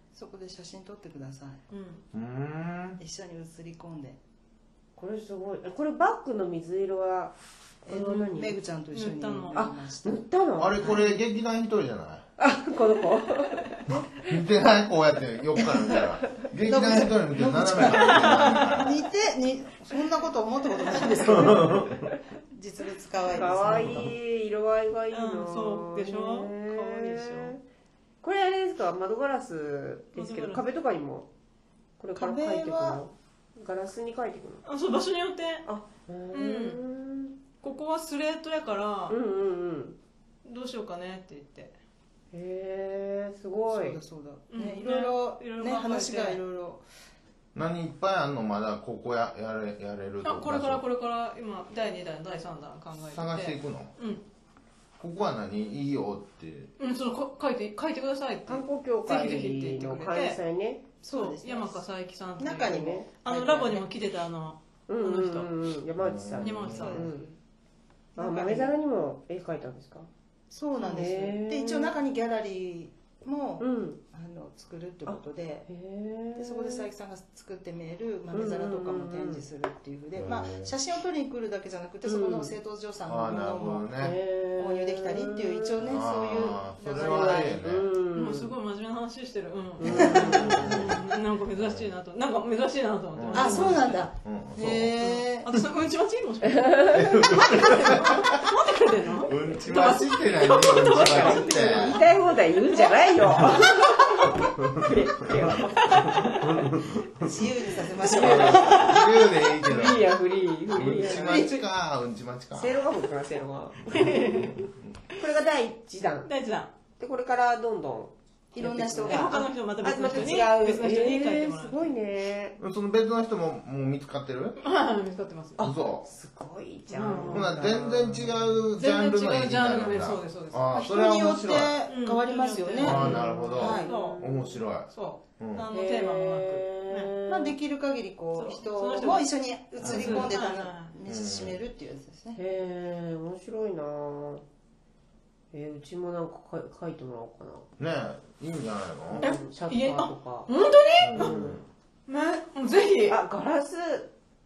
そこで写真撮ってくださうんうーんい一緒に写り込んでこれすごい。えこれバッグの水色は、これは何メ塗グちゃんと一緒に塗ったのやりましたったのあれこれ劇団一人じゃなあ、 この子。い見てないこうやって横から見たら劇団一人見て斜めから見てな 似いてにそんなこと思ったことないんですけ ど実物可愛いですねかわいい。色合いがいいな、うんそうでしょねえかわいいでしょこれあれですか、窓ガラスですけど、窓ガラス壁とかにも、これから描いていく壁はの。ガラスに描いていくの。あそう場所によってあ、うここはスレートやからうんうんうん。どうしようかねって言ってへえ、すそごい。うだそうだ、ねうんいろいろねいろいろね考えて話がいろいろ何いっぱいあんのまだここややれやれるあとこれからこれから今第2弾第3弾考えてて探していくのうんここは何いいよってうん、そのこ書いて書いてくださいって観光協会ぜひぜひって言のってく開れて催ね。そうですね山川佐伯さんっていう中にもあのラボにも来てたあのうんうんうんうん、山内さん。山内さん、うん。あ、なんかね豆皿にも絵描いたんですか。そうなんですへーよで一応中にギャラリーも、うん。あの作るってことでへえ。でそこで佐伯さんが作って見える豆皿とかも展示するっていうふうで、うんうんうんまあ、写真を撮りに来るだけじゃなくてそこの製陶所さんのああもなるのほどもね購入できたりっていう一応ねあそういうー流れそれはねうん。もうすごい真面目な話してるうん、うん なんか珍しいなとなんか珍しいなと思ってあそうなんだうんそうへえ私のうんち待ちもしかして待ってくれてんのうんちまちって何うんちまちって言い たい放題言うんじゃない よ。自由にさせ ましょう自由でいいけどフリーやフリー、フうリんーちや。まちかうんちまちかセイロガンかな、セイロガン。これが第一弾。大地さんで、これからどんどん。いろんな人え他がの人また別の人にあまた違う別の人に書いてもらすう、ごいね。その別の人ももう見つかってるはい見つかってます嘘すごいじゃん。ほな全然違うジャンルの絵みたいな全然違うジャンルの絵そうですそうですああ そ人れはによ面って白い変わりますよね、うんああなるほどはいそ面白いうそう、うん何のテーマもなく、ね、まあ、できる限りこうそう人その人も一緒に映り込んでうん楽うんしめるっていうやつですねへえ面白いなぁえーうちもなんかか書いてもらねえいいんじゃないえのおうかなシャ家ッターとか本うん当に、ね、ぜひあガラス